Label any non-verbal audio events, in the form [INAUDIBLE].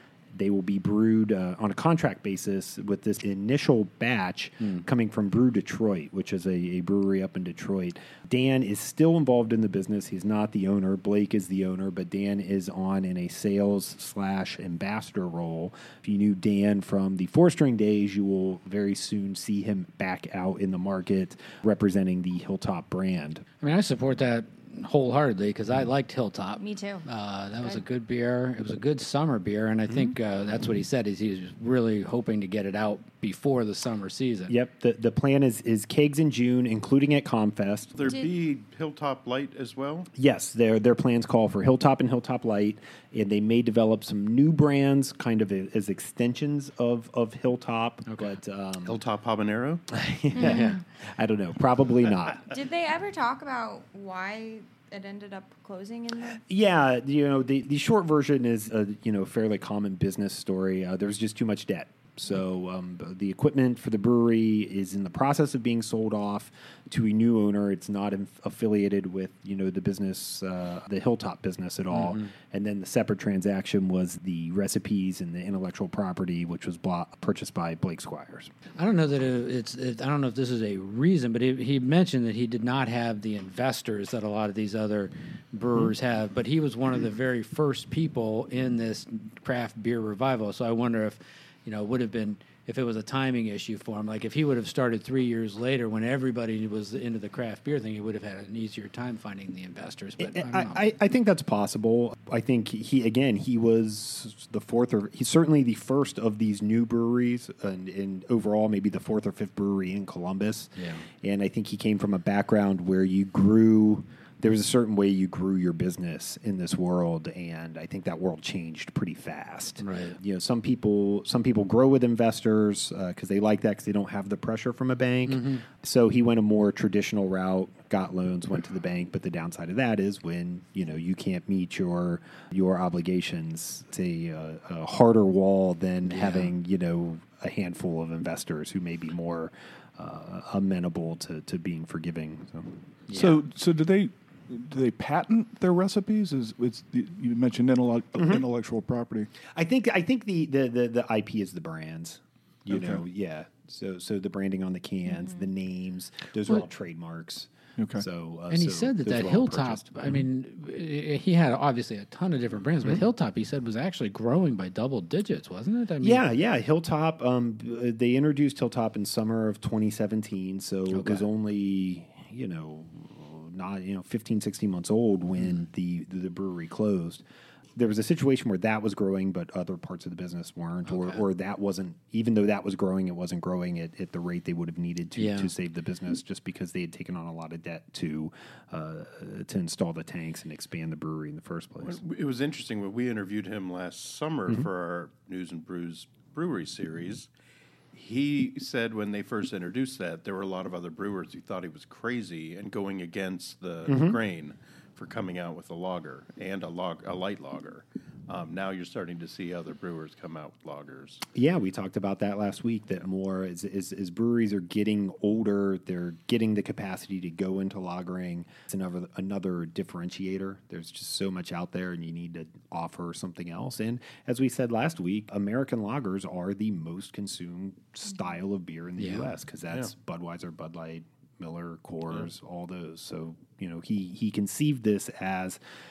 They will be brewed uh, on a contract basis with this initial batch coming from Brew Detroit, which is a, a brewery up in Detroit. Dan is still involved in the business. He's not the owner. Blake is the owner, but Dan is on in a sales slash ambassador role. If you knew Dan from the four string days, you will very soon see him back out in the market representing the Hilltop brand. I mean, I support that wholeheartedly because I liked Hilltop. Me too. Mm-hmm. Uh, that was a good beer. It was a good summer beer, and I think uh, that's what he said is he was really hoping to get it out before the summer season. Yep, the, the plan is, is kegs in June, including at Comfest. There be Hilltop Light as well. Yes, their their plans call for Hilltop and Hilltop Light, and they may develop some new brands, kind of a- as extensions of of Hilltop. But [LAUGHS] um, Hilltop Habanero. [LAUGHS] I don't know, probably not. Did they ever talk about why it ended up closing in the? yeah, you know, the the short version is a you know fairly common business story. Uh, there was just too much debt. So um, b- the equipment for the brewery is in the process of being sold off to a new owner. It's not in- affiliated with you know the business, uh, the Hilltop business at all. And then the separate transaction was the recipes and the intellectual property, which was blo- purchased by Blake Squires. I don't know that it, it's. It, I don't know if this is a reason, but he he mentioned that he did not have the investors that a lot of these other brewers have. But he was one of the very first people in this craft beer revival. So I wonder if, you know, it would have been if it was a timing issue for him. Like if he would have started three years later when everybody was into the craft beer thing, he would have had an easier time finding the investors. But I, don't know. I, I, I think that's possible. I think he again he was the fourth or he's certainly the first of these new breweries and, and overall maybe the fourth or fifth brewery in Columbus. Yeah. And I think he came from a background where you grew there was a certain way you grew your business in this world and I think that world changed pretty fast. Right. You know, some people some people grow with investors because they like that because they don't have the pressure from a bank. So he went a more traditional route, got loans, went to the bank. But the downside of that is when you know you can't meet your your obligations. It's a, uh, a harder wall than having you know a handful of investors who may be more uh, amenable to, to being forgiving. So. So, so do they do they patent their recipes? Is it's you mentioned intellec- Mm-hmm. intellectual property? I think I think the the the, the IP is the brands. You know, yeah. So so the branding on the cans, Mm-hmm. the names, those are all trademarks. Okay. So uh, and he so said that those that were all Hilltop, purchased. I mean, i- i- he had obviously a ton of different brands, Mm-hmm. but Hilltop, he said, was actually growing by double digits, wasn't it? I mean, Yeah, yeah. Hilltop. Um, uh, they introduced Hilltop in summer of 2017, so it was only you know not you know 15, 16 months old when the Mm-hmm. the brewery closed. There was a situation where that was growing, but other parts of the business weren't, or, or that wasn't. Even though that was growing, it wasn't growing at, at the rate they would have needed to, Yeah. to save the business, just because they had taken on a lot of debt to uh, to install the tanks and expand the brewery in the first place. It was interesting when we interviewed him last summer for our News and Brews Brewery series. He said when they first introduced that, there were a lot of other brewers who thought he was crazy and going against the grain for coming out with a lager and a log, a light lager. Um, now you're starting to see other brewers come out with lagers. Yeah, we talked about that last week. That more as, as, as breweries are getting older, they're getting the capacity to go into lagering. It's another another differentiator. There's just so much out there, and you need to offer something else. And as we said last week, American lagers are the most consumed style of beer in the Yeah. U.S. because that's Budweiser, Bud Light, Miller, Coors, all those. So you know he he conceived this as